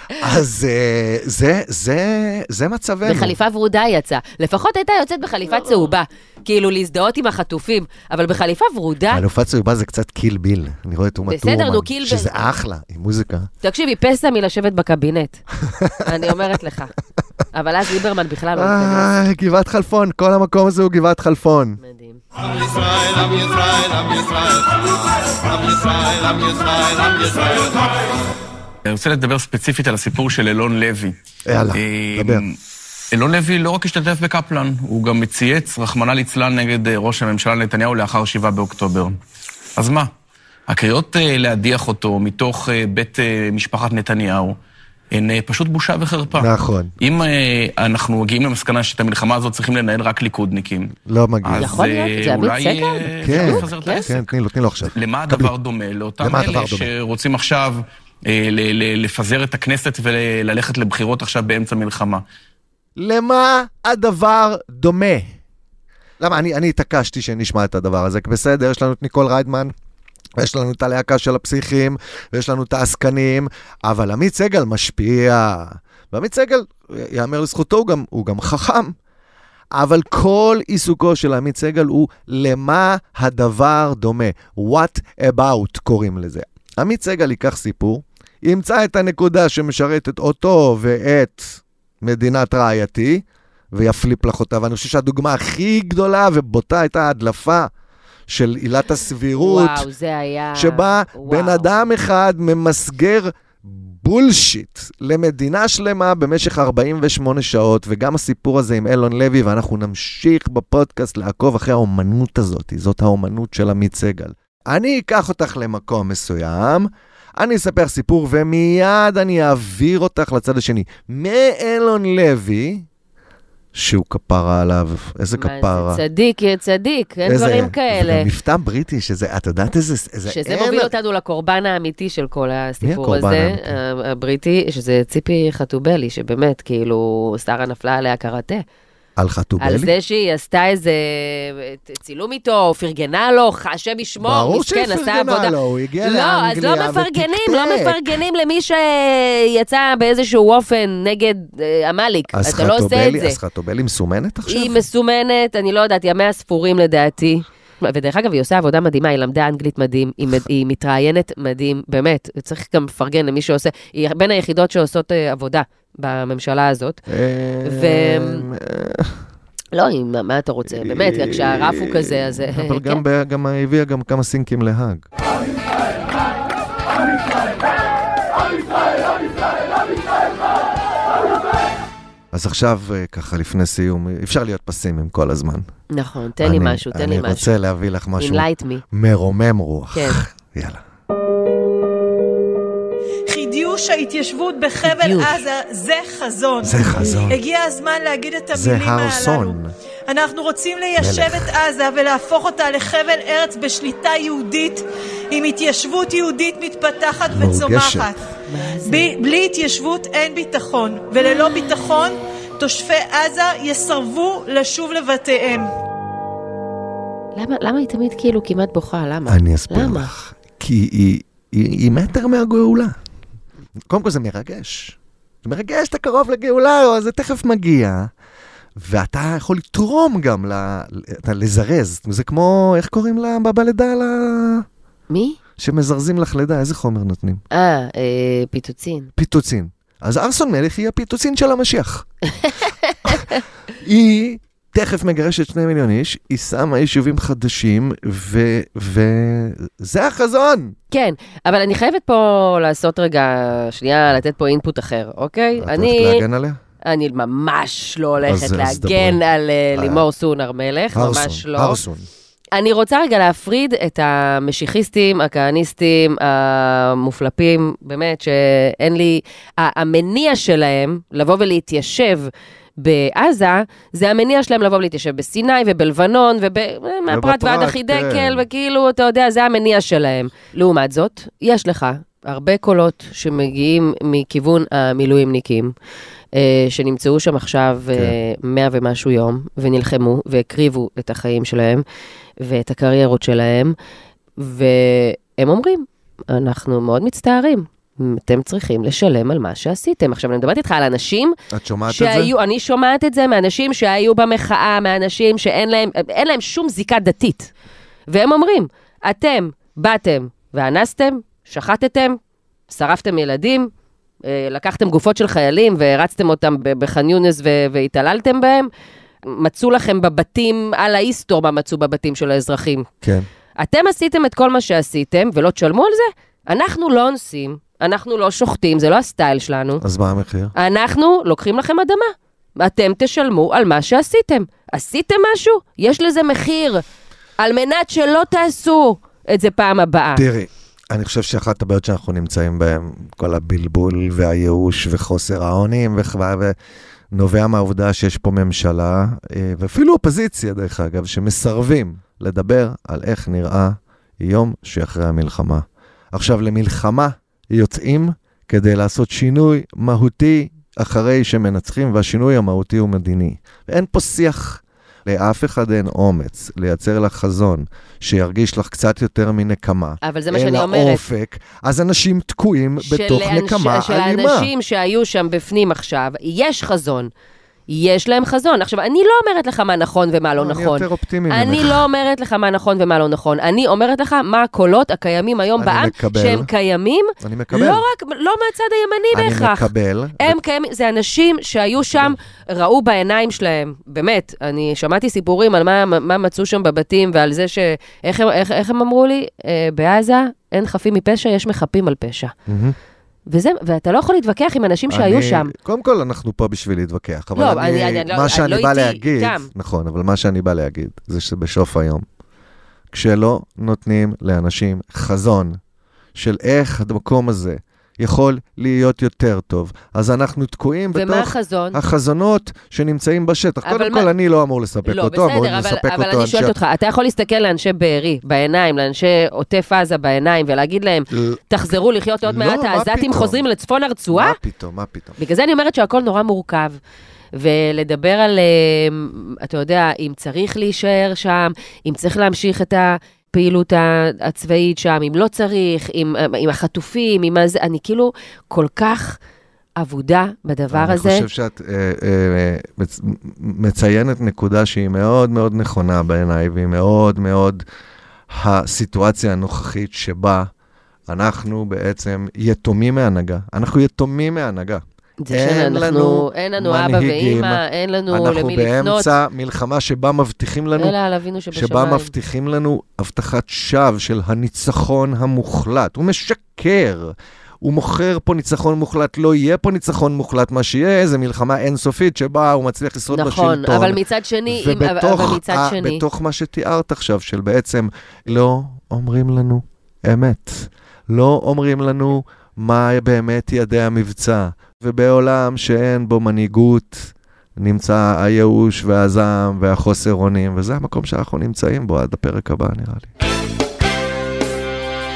אז אה, זה, זה, זה מצבנו. בחליפה ורודה היא יצאה. לפחות הייתה יוצאת בחליפה לא. צהובה. כאילו להזדהות עם החטופים, אבל בחליפה ורודה... אלופת צהובה זה קצת קיל ביל, אני רואה את אומה אה? בסדר, טורמן, נו, קיל ביל. שזה אחלה, עם מוזיקה. תקשיב, היא פסע מלשבת בקבינט. אני אומרת לך. אבל אז ליברמן בכלל לא... התכוון. אה, גבעת חלפון, כל המקום הזה הוא גבעת חלפון. ישראל, עם ישראל, עם ישראל. עם ישראל, עם ישראל, עם ישראל. אני רוצה לדבר ספציפית על הסיפור של אלון לוי. יאללה, אה, אלון לוי לא רק השתתף בקפלן, הוא גם צייץ, רחמנא ליצלן, נגד אה, ראש הממשלה נתניהו לאחר 7 באוקטובר. אז מה? הקריאות אה, להדיח אותו מתוך אה, בית אה, משפחת נתניהו הן אה, פשוט בושה וחרפה. נכון. אם אה, אנחנו מגיעים למסקנה שאת המלחמה הזאת צריכים לנהל רק ליכודניקים, לא מגיע. אז, יכול להיות, אה, זה עמית אולי, סגל? אה, כן, אפשר לפזר את כן, כן, תני לו, תני לו עכשיו. למה קבלי. הדבר דומה? לאותם למה הדבר אלה דומה? שרוצים עכשיו אה, ל- ל- לפזר את הכנסת וללכת לבחירות עכשיו באמצע מלחמה. למה הדבר דומה? למה, אני, אני התעקשתי שנשמע את הדבר הזה, כי בסדר, יש לנו את ניקול ריידמן, יש לנו את הלהקה של הפסיכים, ויש לנו את העסקנים, אבל עמית סגל משפיע. ועמית סגל, יאמר לזכותו, הוא גם, הוא גם חכם. אבל כל עיסוקו של עמית סגל הוא למה הדבר דומה. What about קוראים לזה. עמית סגל ייקח סיפור, ימצא את הנקודה שמשרתת אותו ואת מדינת רעייתי, ויפליפ לך אותה. ואני חושב שהדוגמה הכי גדולה ובוטה הייתה ההדלפה של עילת הסבירות. וואו, זה היה... שבה וואו. בן אדם אחד ממסגר בולשיט למדינה שלמה במשך 48 שעות, וגם הסיפור הזה עם אלון לוי, ואנחנו נמשיך בפודקאסט לעקוב אחרי האומנות הזאת, זאת האומנות של עמית סגל. אני אקח אותך למקום מסוים, אני אספר סיפור ומיד אני אעביר אותך לצד השני. מאלון לוי, שהוא כפרה עליו, איזה מה, זה כפרה. צדיק, אה, צדיק, אין איזה- דברים כאלה. ומבטא בריטי, שזה, את יודעת איזה... איזה- שזה אין- מוביל אותנו לקורבן האמיתי של כל הסיפור הקורבן הזה, האמיתי? ה- הבריטי, שזה ציפי חטובלי, שבאמת, כאילו, שרה נפלה עליה קראטה. על חטובלי? על זה שהיא עשתה איזה אה, צילום איתו, או פרגנה לו, ח- השם ישמור, ברור מסכן, שהיא עשה פרגנה עבודה. לו, הוא הגיע לא, אז לאנגליה לא מפרגנים, לא וטיקטק. מפרגנים למי שיצא באיזשהו אופן נגד אה, עמליק. אז אתה לא עושה את חטובלי, זה. אז חטובלי מסומנת עכשיו? היא מסומנת, אני לא יודעת, ימיה ספורים לדעתי. ודרך אגב, היא עושה עבודה מדהימה, היא למדה אנגלית מדהים, היא, מד- היא מתראיינת מדהים, באמת. צריך גם לפרגן למי שעושה, היא בין היחידות שעושות אה, עבודה בממשלה הזאת. ו... אה, לא, היא- מה- מה אתה רוצה? באמת, כשהרף הוא כזה, אז... אה, אבל גם ב- גם הביאה גם כמה סינקים להאג. אז עכשיו, אה, ככה לפני סיום, אה, אפשר להיות פסימיים כל הזמן. נכון, תן לי אני- משהו, תן לי משהו. אני רוצה להביא לך משהו Enlight me. מרומם רוח. כן. יאללה. חידיוש ההתיישבות בחבל חידיוש. עזה זה חזון. זה חזון. הגיע הזמן להגיד את זה המילים הר הללו. סון. אנחנו רוצים ליישב מלך. את עזה ולהפוך אותה לחבל ארץ בשליטה יהודית, עם התיישבות יהודית מתפתחת מורגשת. וצומחת. ב- בלי התיישבות אין ביטחון, וללא ביטחון תושבי עזה יסרבו לשוב לבתיהם. למה- למה היא תמיד כאילו כמעט בוכה? למה? אני אסביר למה? לך. כי היא- היא היא מטר מהגאולה. קודם כל זה מרגש. זה מרגש, אתה קרוב לגאולה, או, זה תכף מגיע. ואתה יכול לתרום גם, ל... אתה לזרז. זה כמו, איך קוראים לה בבא לידה? ל... מי? שמזרזים לך לידה, איזה חומר נותנים? אה, אה, פיצוצין. פיצוצין. אז ארסון מלך היא הפיצוצין של המשיח. היא תכף מגרשת שני מיליון איש, היא שמה יישובים חדשים, ו... וזה החזון! כן, אבל אני חייבת פה לעשות רגע, שנייה, לתת פה אינפוט אחר, אוקיי? אני... הולכת להגן עליה? אני ממש לא אז- הולכת אז להגן דברי. על אה, אה. לימור סון הר מלך, ממש לא. הרסון. אני רוצה רגע להפריד את המשיחיסטים, הכהניסטים, המופלפים, באמת, שאין לי... ה- המניע שלהם לבוא ולהתיישב בעזה, זה המניע שלהם לבוא ולהתיישב בסיני ובלבנון, ומהפרת ובפרט, ועד החידקל, כן. וכאילו, אתה יודע, זה המניע שלהם. לעומת זאת, יש לך הרבה קולות שמגיעים מכיוון המילואימניקים, אה, שנמצאו שם עכשיו כן. אה, מאה ומשהו יום, ונלחמו, והקריבו את החיים שלהם, ואת הקריירות שלהם, והם אומרים, אנחנו מאוד מצטערים. אתם צריכים לשלם על מה שעשיתם. עכשיו, אני מדברת איתך על אנשים את שומעת את זה? שהיו, אני שומעת את זה מאנשים שהיו במחאה, מאנשים שאין להם, אין להם שום זיקה דתית. והם אומרים, אתם באתם ואנסתם, שחטתם, שרפתם ילדים, אה, לקחתם גופות של חיילים והרצתם אותם ב- בח'אן יונס ו- והתעללתם בהם, מצאו לכם בבתים, על האיסטור מה מצאו בבתים של האזרחים. כן. אתם עשיתם את כל מה שעשיתם ולא תשלמו על זה? אנחנו לא אונסים, אנחנו לא שוחטים, זה לא הסטייל שלנו. אז מה המחיר? אנחנו לוקחים לכם אדמה. אתם תשלמו על מה שעשיתם. עשיתם משהו? יש לזה מחיר. על מנת שלא תעשו את זה פעם הבאה. תראי, אני חושב שאחת הבעיות שאנחנו נמצאים בהן, כל הבלבול והייאוש וחוסר האונים וכו', ו... נובע מהעובדה שיש פה ממשלה, אה, ואפילו אופוזיציה דרך אגב, שמסרבים לדבר על איך נראה יום שאחרי המלחמה. עכשיו, למלחמה יוצאים כדי לעשות שינוי מהותי אחרי שמנצחים, והשינוי המהותי הוא מדיני. ואין פה שיח. לאף אחד אין אומץ לייצר לך חזון שירגיש לך קצת יותר מנקמה. אבל זה מה שאני אומרת. אלא אופק, אז אנשים תקועים בתוך שלאנש- נקמה של אלימה. האנשים שהיו שם בפנים עכשיו, יש חזון. יש להם חזון. עכשיו, אני לא אומרת לך מה נכון ומה לא אני נכון. יותר אופטימי אני ממך. לא אומרת לך מה נכון ומה לא נכון. אני אומרת לך מה הקולות הקיימים היום אני בעם, מקבל. שהם קיימים, אני מקבל. לא רק, לא מהצד הימני אני בהכרח. מקבל. הם קיימים, זה אנשים שהיו שם, כן. ראו בעיניים שלהם, באמת, אני שמעתי סיפורים על מה, מה מצאו שם בבתים ועל זה ש... איך הם, איך, איך הם אמרו לי? אה, בעזה אין חפים מפשע, יש מחפים על פשע. מהמם. וזה, ואתה לא יכול להתווכח עם אנשים שהיו אני- שם. קודם כל, אנחנו פה בשביל להתווכח, אבל לא, אני, אני- אני לא- מה אני שאני לא בא איתי, להגיד, איתם. נכון, אבל מה שאני בא להגיד, זה שבשוף היום, כשלא נותנים לאנשים חזון של איך המקום הזה יכול להיות יותר טוב, אז אנחנו תקועים ומה בתוך החזון? אה, החזונות שנמצאים בשטח. אבל קודם מה- כל, אני לא אמור לספק לא, אותו, אמורים בסדר, אבל, לספק אבל אותו אני שואלת אותך, אתה יכול להסתכל לאנשי בארי בעיניים, לאנשי עוטף עזה בעיניים, ולהגיד להם, ל- תחזרו לחיות עוד לא, מעט, מה העזתים פתאום? חוזרים לצפון הרצועה? מה פתאום, מה פתאום? בגלל זה אני אומרת שהכל נורא מורכב. ולדבר על, אה, אתה יודע, אם צריך להישאר שם, אם צריך להמשיך את הפעילות ה- הצבאית שם, אם לא צריך, עם, עם החטופים, עם הזה, אני כאילו כל כך אבודה בדבר הזה. אני חושב שאת אה, אה, מצ- מציינת נקודה שהיא מאוד מאוד נכונה בעיניי, והיא מאוד מאוד הסיטואציה הנוכחית שבה אנחנו בעצם יתומים מהנהגה. אנחנו יתומים מהנהגה. זה שאנחנו- אין לנו אבא ואימא, אין לנו למי לפנות. אה, אנחנו באמצע מלחמה שבה מבטיחים לנו... אלא על אבינו שבשמיים. שבה מבטיחים לנו הבטחת שווא של הניצחון המוחלט. הוא משקר. הוא מוכר פה ניצחון מוחלט, לא יהיה פה ניצחון מוחלט, מה שיהיה זה מלחמה אינסופית שבה הוא מצליח לשרוד בשלטון. נכון, אבל מצד שני, אם- אבל- ובתוך אבל מצד ה- שני, בתוך מה שתיארת עכשיו, של בעצם לא אומרים לנו אמת. לא אומרים לנו מה באמת יעדי המבצע. ובעולם שאין בו מנהיגות, נמצא הייאוש והזעם והחוסר אונים, וזה המקום שאנחנו נמצאים בו עד הפרק הבא, נראה לי.